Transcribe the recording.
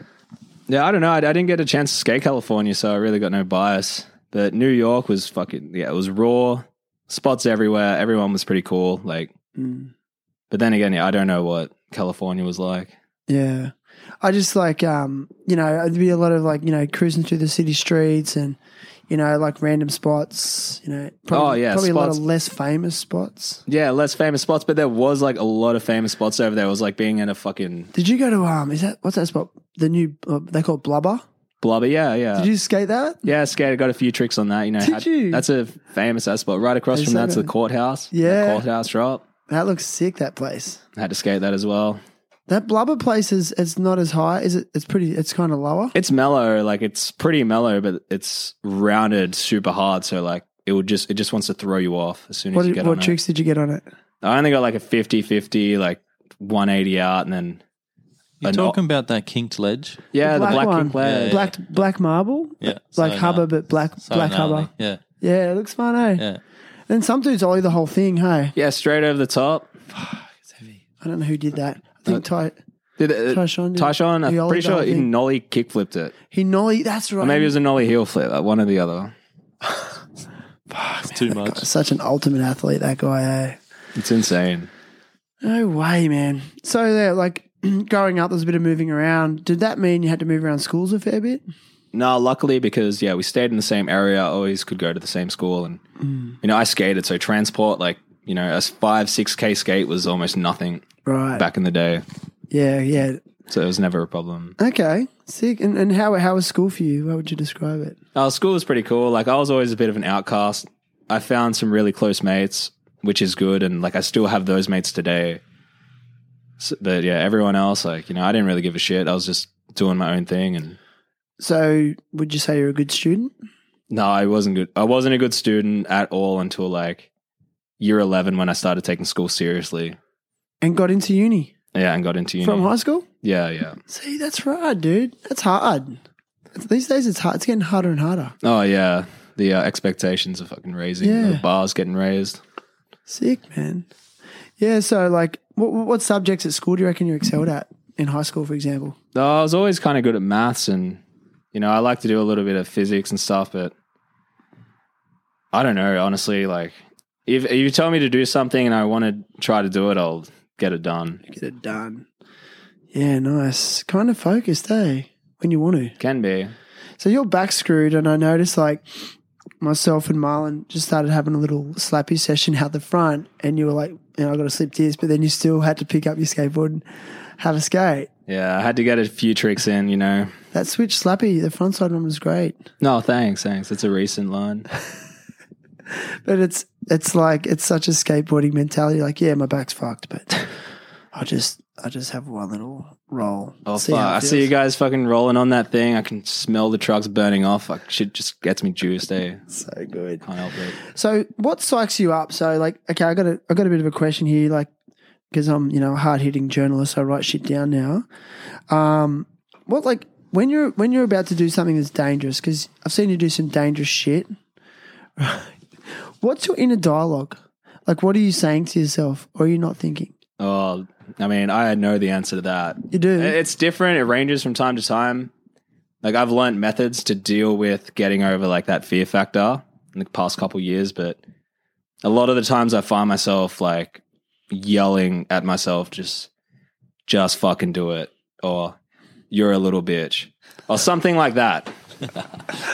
Yeah, I don't know. I, I didn't get a chance to skate California, so I really got no bias. But New York was fucking yeah, it was raw. Spots everywhere. Everyone was pretty cool. Like, Mm. but then again, yeah, I don't know what California was like. Yeah. I just like um, you know, there'd be a lot of like, you know, cruising through the city streets and you know, like random spots, you know, probably, Oh, yeah, probably a lot of spots. less famous spots. Yeah, less famous spots, but there was like a lot of famous spots over there. It was like being in a fucking Did you go to um is that what's that spot? The new uh, they call it Blubber? blubber. Yeah, yeah. Did you skate that? Yeah, skate. I got a few tricks on that. You know, Did had- you? that's a famous ass spot right across Is from that that's the a- courthouse. the Yeah. courthouse drop. That looks sick that place. I had to skate that as well. That blubber place is it's not as high, is it? It's pretty. It's kind of lower. It's mellow, like it's pretty mellow, but it's rounded super hard. So like it would just it just wants to throw you off as soon as What, you did- get what on tricks did you get on it? it. I only got like a 50-50, like one eighty out, and then You're An o- talking about that kinked ledge. yeah, the black, one. king player. Yeah. black black marble, Yeah, like so uh, hubba, gnarly. but black So black gnarly. hubba. Yeah, Yeah, it looks fun, eh? yeah. Then some dudes ollie the whole thing. Hey, Yeah, straight over the top. I don't know who did that. I think Uh, Ty Did it, Tyshawn did it. Tyshawn, He I'm ollied pretty the sure whole he thing. nollie kick flipped it. he nollie. That's right. Or maybe it was a nollie heel flip, like one or the other. It's too much. such an ultimate athlete that guy. Eh? It's insane. No way, man. So there, like growing up, there was a bit of moving around. Did that mean you had to move around schools a fair bit? No, luckily because yeah, we stayed in the same area. Always could go to the same school, and you know I skated, so transport like you know a five six k skate was almost nothing Right. back in the day, Yeah, yeah. so it was never a problem. Okay, sick. And and how how was school for you? How would you describe it? Uh, school was pretty cool. Like I was always a bit of an outcast. I found some really close mates, which is good, and like I still have those mates today. S but yeah, everyone else, like you know, I didn't really give a shit. I was just doing my own thing, and So, would you say you're a good student? No, I wasn't good. I wasn't a good student at all until like year 11 when I started taking school seriously. And got into uni Yeah, and got into uni. from high school? yeah, yeah. See, that's right, dude. That's hard. These days it's hard. It's getting harder and harder. Oh yeah, the uh, expectations are fucking raising. Yeah. The bars getting raised. Sick man. Yeah. So like, what, what subjects at school do you reckon you excelled at in high school, for example? Though I was always kind of good at maths, and you know I like to do a little bit of physics and stuff, but I don't know. Honestly, like if, if you tell me to do something and I want to try to do it, I'll get it done. Get it done. Yeah, nice. Kind of focused, eh? When you want to. Can be. So you're back screwed, and I noticed like myself and Marlon just started having a little slappy session out the front, and you were like, you know, I got to slip this, but then you still had to pick up your skateboard and have a skate. Yeah, I had to get a few tricks in. You know. That switch slappy, the front side one was great, No, thanks, thanks. It's a recent line. but it's it's like it's such a skateboarding mentality. Like, yeah, my back's fucked, but I just I just have one little roll. Oh See fuck! how it I see feels. you guys fucking rolling on that thing. I can smell the trucks burning off. Like shit, just gets me juiced. Eh? So good. Can't help it. So what psychs you up? So like, okay, I got a, I got a bit of a question here, like, because I'm you know a hard hitting journalist, I write shit down now. Um, what like when you're when you're about to do something that's dangerous? Because I've seen you do some dangerous shit. What's your inner dialogue? Like, what are you saying to yourself, or are you not thinking? Oh, I mean, I know the answer to that. You do. It's different. Uh, It ranges from time to time. Like I've learned methods to deal with getting over like that fear factor in the past couple years, but a lot of the times I find myself like yelling at myself, just just fucking do it, or you're a little bitch, or something like that.